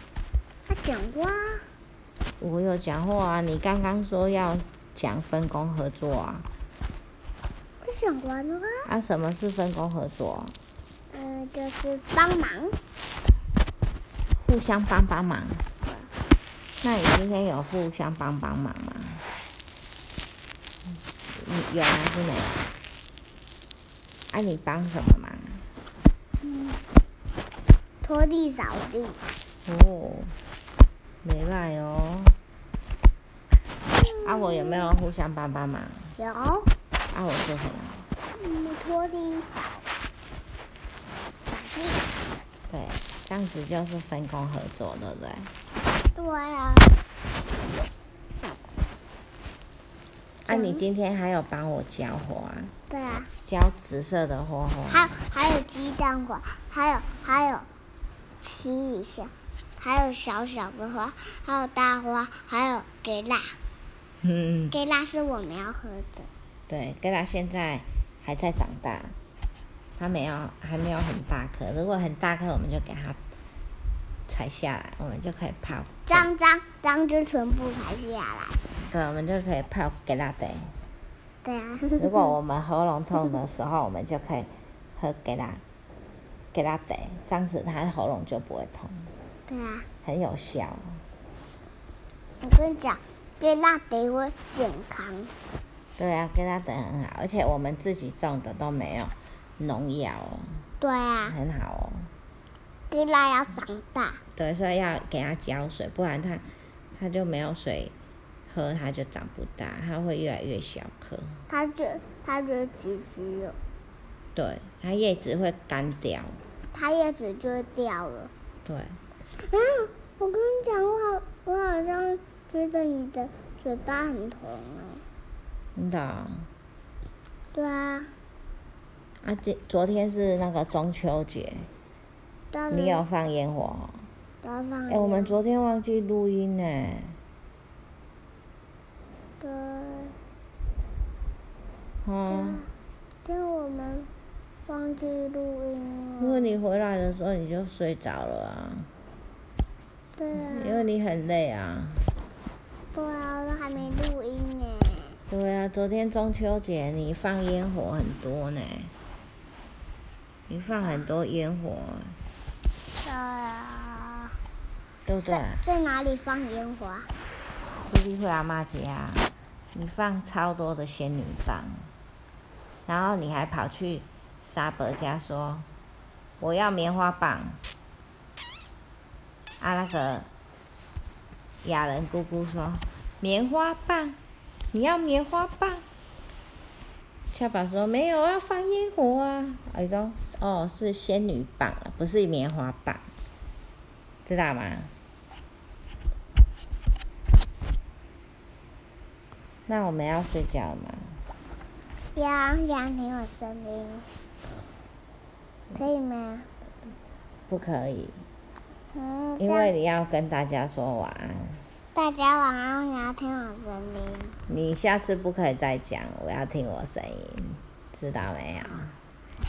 他讲过啊，我有讲话啊，你刚刚说要讲分工合作啊，我讲完了啊。啊，什么是分工合作啊？嗯，就是帮忙。互相帮帮忙。那你今天有互相帮帮忙吗？嗯你有还是没有？啊，你帮什么忙？嗯，拖地、扫地。哦，没赖哦。啊，我有没有互相帮帮忙？有，啊，我做什么？嗯，拖地、扫扫地。对，这样子就是分工合作，对不对？对啊，啊，怎么你今天还有帮我浇花，对啊，浇紫色的花还花。有还有鸡蛋花，还有还有奇异香，还有小小的花，还有大花，还有给蜡。嗯，给蜡是我们要喝的。对，跟它现在还在长大，它没有还没有很大颗。如果很大颗，我们就给它采下来，我们就可以泡。脏脏脏就全部裁下来。对，我们就可以泡给它的。对啊。 如果我们喉咙痛的时候，我们就可以喝给它给它的，这样子它喉咙就不会痛，对啊，很有效。我跟你讲，给蜡得会健康。对啊，给它的很好，而且我们自己种的都没有农药哦。对啊，很好哦。给蜡要长大。对，所以要给它浇水，不然它它就没有水喝，它就长不大，它会越来越小颗。它就它就橘橘了，对，它叶子会干掉。它叶子就会掉了。 对，啊，我跟你讲，我好我好像觉得你的嘴巴很疼哎。真的哦、对啊，啊，今昨天是那个中秋节，对你有放烟火、哦？要放哎、盐我们昨天忘记录音呢。对嗯，对，我们忘记录音如了。果你回来的时候你就睡着了啊，对啊。因为你很累啊。对啊，我还没录音呢。对啊，昨天中秋节你放烟火很多呢，你放很多烟火，对啊。对不对呃在？在哪里放烟花？朱丽慧阿妈家，啊你放超多的仙女棒，然后你还跑去沙伯家说我要棉花棒，啊那个雅人姑姑说棉花棒，你要棉花棒。俏宝说没有啊，放烟火啊。我讲哦，是仙女棒啊，不是棉花棒，知道吗？那我们要睡觉了吗？杨杨听我声音，可以吗？不可以，嗯，因这为样你要跟大家说晚安。大家晚安，你要听我声音。你下次不可以再讲，我要听我声音，知道没有？